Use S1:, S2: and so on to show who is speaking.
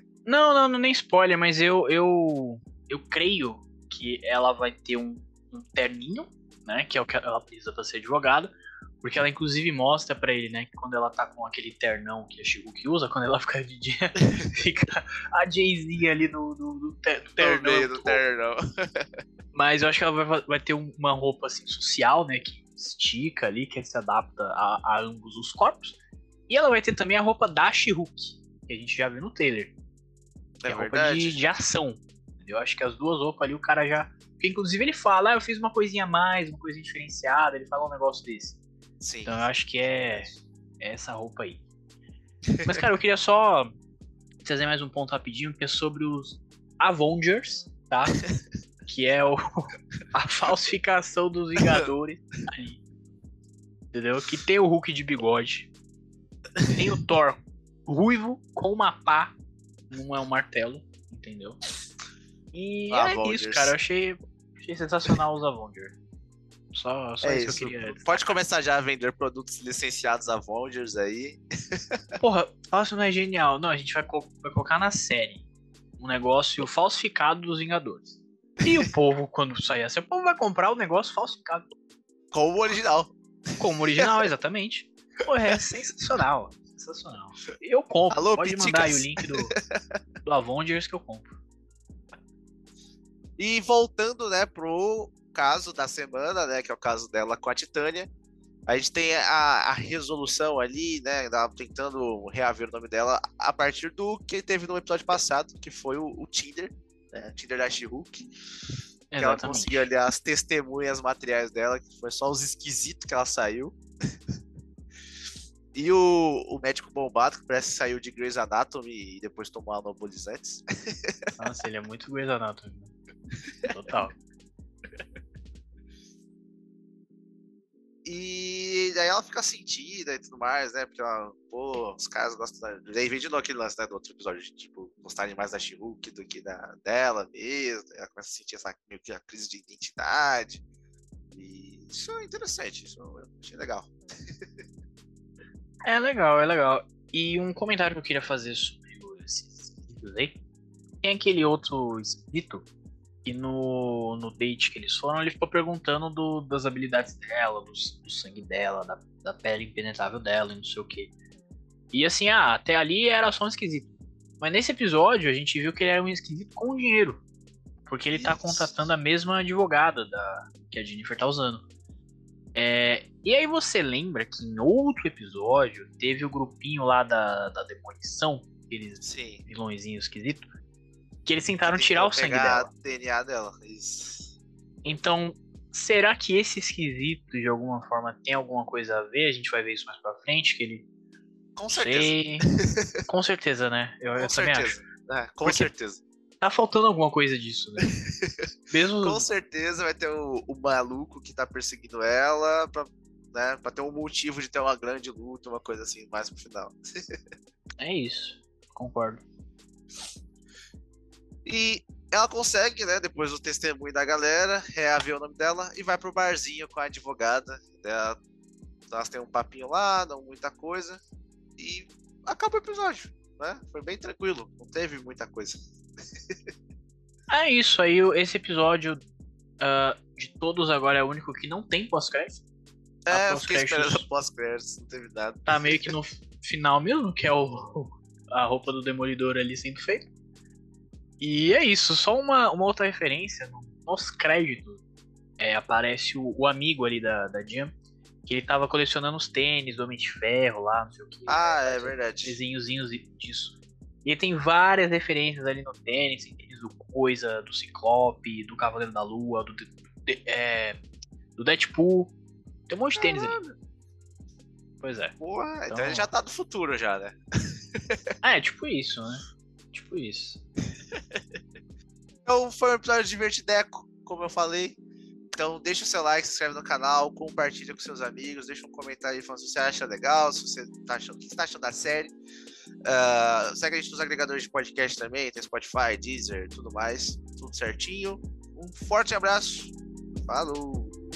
S1: Não, não, não nem spoiler, mas eu, eu, eu creio que ela vai ter um, um terninho, né? Que é o que ela precisa pra ser advogada. Porque ela inclusive mostra pra ele, né? Que quando ela tá com aquele ternão que a She-Hulk usa, quando ela fica de dia, fica a Jay-Z ali no, no, no ter- no ternão.
S2: meio do ternão.
S1: Mas eu acho que ela vai, vai ter um- uma roupa assim social, né? Que estica ali, que se adapta a, a ambos os corpos. E ela vai ter também a roupa da She-Hulk, que a gente já viu no trailer. É,
S2: É
S1: roupa de, de ação. Eu acho que as duas roupas ali o cara já. Porque inclusive ele fala, ah, eu fiz uma coisinha a mais, uma coisinha diferenciada, ele fala um negócio desse.
S2: Sim.
S1: Então eu acho que é, é essa roupa aí. Mas, cara, eu queria só trazer mais um ponto rapidinho, que é sobre os Avengers, tá? que é o, a falsificação dos Vingadores ali. Entendeu? Que tem o Hulk de bigode. Tem o Thor ruivo com uma pá. Não é um martelo, entendeu? E é isso, cara. Eu achei, achei sensacional os Avengers. Só, só
S2: É
S1: isso,
S2: isso.
S1: que eu queria
S2: Pode começar já a vender produtos licenciados Avengers aí.
S1: Porra, se não é genial. Não, a gente vai, co- vai colocar na série um negócio falsificado dos Vingadores. E o povo, quando sair assim, o povo vai comprar o negócio falsificado.
S2: Como o original.
S1: Como original, exatamente. Porra, é sensacional. Sensacional. Eu compro.
S2: Alô,
S1: Pode
S2: Piticas.
S1: mandar aí o link do, do Avengers que eu compro.
S2: E voltando, né, pro caso da semana, né, que é o caso dela com a Titânia. A gente tem a, a resolução ali, né, ela tentando reaver o nome dela a partir do que teve no episódio passado, que foi o, o Tinder, né, o Tinder da She-Hulk. Que ela conseguiu ali as testemunhas materiais dela, que foi só os esquisitos que ela saiu. e o, o médico bombado, que parece que saiu de Grey's Anatomy e depois tomou anabolizantes.
S1: Nossa, ele é muito Grey's Anatomy. né? Total.
S2: E daí ela fica sentida e tudo mais, né? Porque ela, pô, os caras gostam da. Daí vem de novo aquele lance, né, do outro episódio, de, tipo, gostarem mais da she do que da, dela mesmo. Ela começa a sentir essa meio que a crise de identidade. E isso é interessante, isso eu achei legal.
S1: É legal, é legal. E um comentário que eu queria fazer sobre esquisitos aí. Tem aquele outro esquisito que no, no date que eles foram, ele ficou perguntando do- das habilidades dela, do, do sangue dela, da, da pele impenetrável dela e não sei o que. E assim, ah, até ali era só um esquisito. Mas nesse episódio a gente viu que ele era um esquisito com dinheiro. Porque ele tá
S2: Isso.
S1: contratando a mesma advogada da, que a Jennifer tá usando. É, e aí você lembra que em outro episódio teve o grupinho lá da, da demolição, aqueles
S2: Sim.
S1: vilõezinhos esquisitos, que eles tentaram
S2: Tentou
S1: tirar o sangue dela.
S2: DNA dela. Isso.
S1: Então, será que esse esquisito de alguma forma tem alguma coisa a ver? A gente vai ver isso mais pra frente, que ele.
S2: Com certeza.
S1: sei. Com certeza, né? Eu, eu
S2: Com
S1: acho.
S2: certeza. É, com
S1: Porque-
S2: certeza.
S1: Tá faltando alguma coisa disso, né? Mesmo.
S2: Com certeza vai ter o, o maluco que tá perseguindo ela pra, né, pra ter um motivo de ter uma grande luta, uma coisa assim, mais pro final.
S1: É isso. Concordo.
S2: E ela consegue, né, depois do testemunho da galera, reaver o nome dela e vai pro barzinho com a advogada. Ela, elas têm um papinho lá, não muita coisa. E acaba o episódio, né? Foi bem tranquilo, não teve muita coisa.
S1: É isso aí, esse episódio ah, de todos agora é o único que não tem pós-crédito.
S2: É, eu
S1: Após
S2: fiquei esperando pós-créditos, não teve nada.
S1: Tá meio que no final mesmo, que é o, a roupa do Demolidor ali sendo feita. E é isso, só uma, uma outra referência. Nos créditos é, aparece o, o, amigo ali da, da Jam, que ele tava colecionando os tênis do Homem de Ferro lá, não sei o que.
S2: Ah, é verdade.
S1: Desenhozinhos disso. E tem várias referências ali no tênis, tem tênis do Coisa, do Ciclope, do Cavaleiro da Lua, do, do, é, do Deadpool. Tem um monte de tênis ali. Pois é.
S2: Porra, então... então ele já tá do futuro já, né?
S1: é, tipo isso, né? Tipo isso.
S2: Então foi um episódio divertideco, como eu falei. Então deixa o seu like, se inscreve no canal, compartilha com seus amigos, deixa um comentário aí falando se você acha legal, se você tá achando, o que você tá achando da série. Uh, segue a gente nos agregadores de podcast também, tem Spotify, Deezer, tudo mais, tudo certinho. Um forte abraço. Falou.